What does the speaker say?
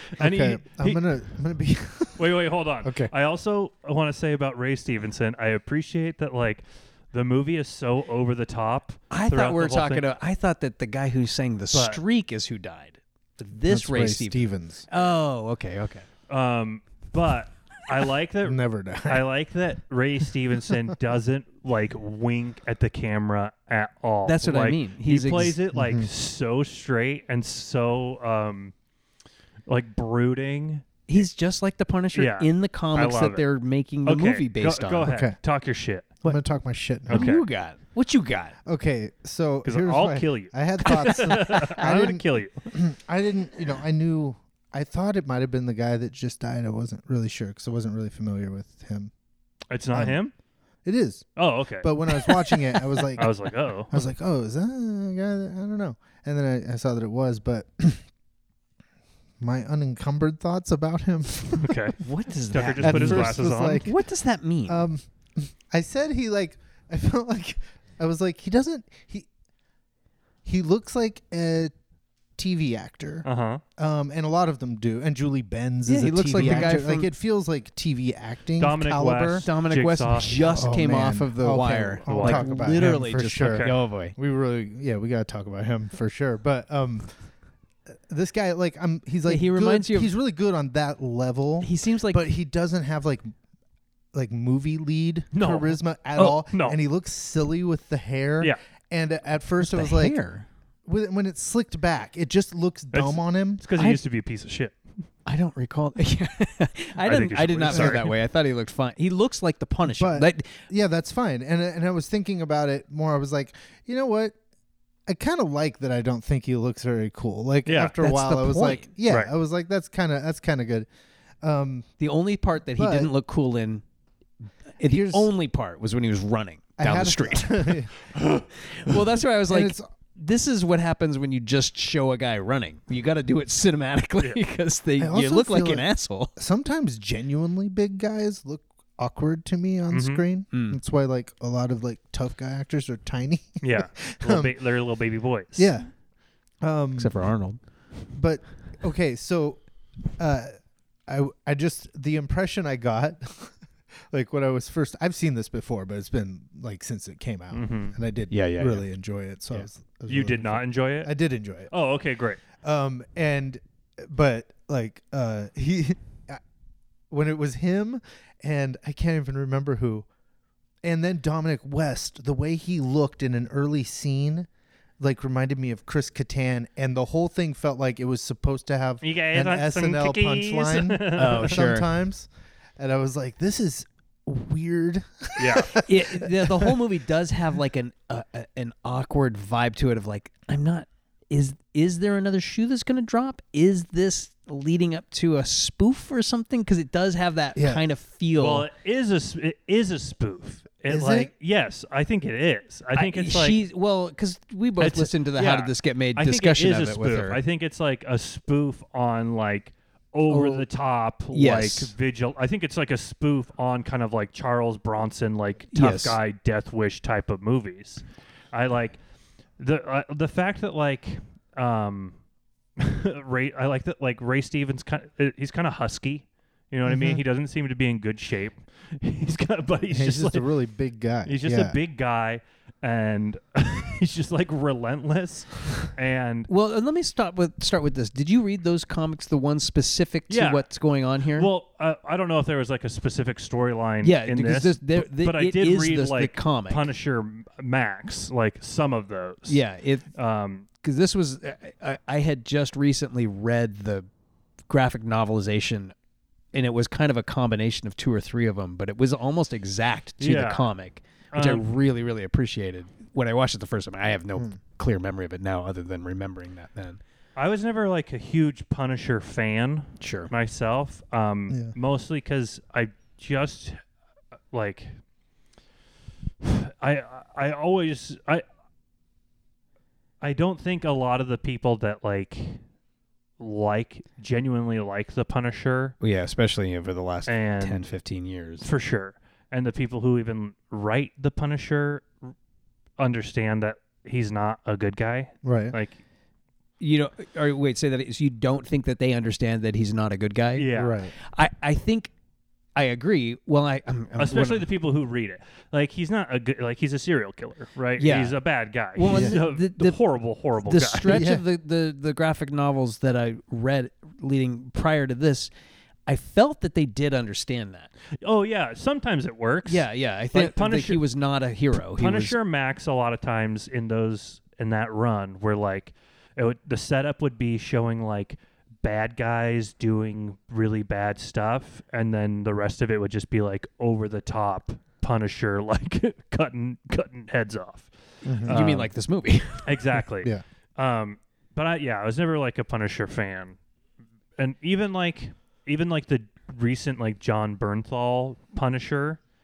And he- okay, he, I'm gonna I'm gonna be Wait, wait, hold on. Okay. I also want to say about Ray Stevenson. I appreciate that, like, the movie is so over the top. I throughout thought we the were whole talking. thing. About, I thought that the guy who sang the But- streak is who died. This That's Ray, Ray Stevens. Stevens. Oh, okay, okay. Um, but I like that. Never die. I like that Ray Stevenson doesn't like wink at the camera at all. That's what I Like, mean. He He's ex- plays it Mm-hmm. like so straight and so um, like brooding. He's just like the Punisher Yeah. in the comics love that it. they're making the okay, movie go- based go, on. ahead. Okay. Talk your shit. I'm gonna talk my shit now. What Okay. you got? What you got? Okay, so 'Cause here's I'll why. kill you. I had thoughts. I I'm gonna didn't. kill you. I didn't. You know, I knew. I thought it might have been the guy that just died. I wasn't really sure because I wasn't really familiar with him. It's not Um, him. It is, Oh, okay. but when I was watching it, I was like, I was like, oh, I was like, oh, is that a guy? That, I don't know. And then I, I saw that it was, but my unencumbered thoughts about him okay. What does Tucker that? just At put his first glasses was on. like- what does that mean? Um, I said he like. I felt like I was like he doesn't he. He looks like a TV actor, uh huh. um, and a lot of them do. And Julie Benz Yeah, is he a looks TV like the guy actor. from- like it feels like TV acting Dominic caliber. West. Dominic Jigsaw. West just Oh, came man. off of the Okay, wire. I'll like talk about him literally for just sure. like, oh boy. We really, yeah, we got to talk about him for sure. But um, this guy, like, I'm, he's Yeah, like, he good- reminds you of- he's really good on that level. He seems like but he doesn't have like, like movie lead No. charisma at Oh, all. no. and he looks silly with the hair. Yeah. And at first, I the was like, hair. when when it's slicked back, it just looks dumb on him. It's because he I- used to be a piece of shit. I don't recall. I think you didn't. I should did leave. not feel Sorry. that way. I thought he looked fine. He looks like the Punisher. But- Like- Yeah, that's fine. And uh, and I was thinking about it more. I was like, you know what? I kind of like that. I don't think he looks very cool. Like Yeah. after a That's while, the I was point. like, yeah, Right. I was like, that's kind of that's kind of good. Um, the only part that he But- didn't look cool in, the Here's- only part was when he was running I down had the a- street. well, that's where I was And like, it's- this is what happens when you just show a guy running. You got to do it cinematically because they I you also look like, feel an like- asshole. sometimes genuinely big guys look awkward to me on Mm-hmm. screen. Mm. That's why like a lot of like tough guy actors are tiny. Yeah, little ba- they're little baby boys. yeah. Um, for Arnold. but okay, so uh, I I just the impression I got, like when I was first, I've seen this before, but it's been like since it came out, and I did Mm-hmm. Yeah, yeah, really enjoy it. So I was, I was you really- did not enjoy it. I did enjoy it. oh, okay, great. Um, and but like uh, he I- when it was him, and I can't even remember who, and then Dominic West, the way he looked in an early scene. Like reminded me of Chris Kattan, and the whole thing felt like it was supposed to have You guys an want some SNL cookies? punchline Oh, sure. sometimes, and I was like, "This is weird." Yeah, it, the, the whole movie does have like an uh, an awkward vibe to it of like I'm not is is there another shoe that's going to drop? Is this leading up to a spoof or something? Because it does have that Yeah. kind of feel. Well, it is a s- it is a spoof. It Is like it? yes, I think it is. I think it's like she's well because we both it's- listened to the yeah. how did this get made I discussion think it of is it a spoof. with her. I think it's like a spoof on like over Oh, the top yes. like vigil. I think it's like a spoof on kind of like Charles Bronson like tough Yes. guy death wish type of movies. I like the uh, the fact that like um Ray I like that like Ray Stevens kind he's kind of husky. You know what I mean? He doesn't seem to be in good shape. He's got, but he's, Mm-hmm. He's just, like, a really big guy. He's just Yeah. a big guy, and he's just like relentless. And well, uh, let me stop with start with this. Did you read those comics, the ones specific to Yeah. what's going on here? well, uh, I don't know if there was like a specific storyline. Yeah, in because this, this- there- but, the- but I it did is read the- the like comic. Punisher M- Max, like some of those. yeah, it Um. because this was I, I, I had just recently read the graphic novelization and it was kind of a combination of two or three of them but it was almost exact to Yeah. the comic which Um, Hmm. i really really appreciated when i watched it the first time i have no clear memory of it now other than remembering that then I was never like a huge Punisher fan sure myself, um, Yeah. mostly because I just like I I always I I don't think a lot of the people that like like genuinely like the Punisher yeah especially over the last And- 10 15 years for sure, and the people who even write the Punisher r- understand that he's not a good guy. right. Like you know or wait say that so you don't think that they understand that he's not a good guy yeah, Right. i i think i agree well i I'm, I'm- Especially when- the people who read it, like he's not a good, like he's a serial killer, right? Yeah. he's a bad guy. Well, he's the- a the- the- horrible, horrible the guy. stretch Yeah. of the, the the graphic novels that I read leading prior to this, I felt that they did understand that. Oh yeah, sometimes it works. Yeah, yeah. I think that Punisher- he was not a hero. He Punisher Max a lot of times in those in that run where like it would, the setup would be showing like bad guys doing really bad stuff, and then the rest of it would just be like over the top Punisher like cutting cutting heads off. was, you um, mean like this movie? Exactly. Yeah. Um, but I yeah, I was never like a Punisher fan, and even like even like the recent like John Bernthal Punisher,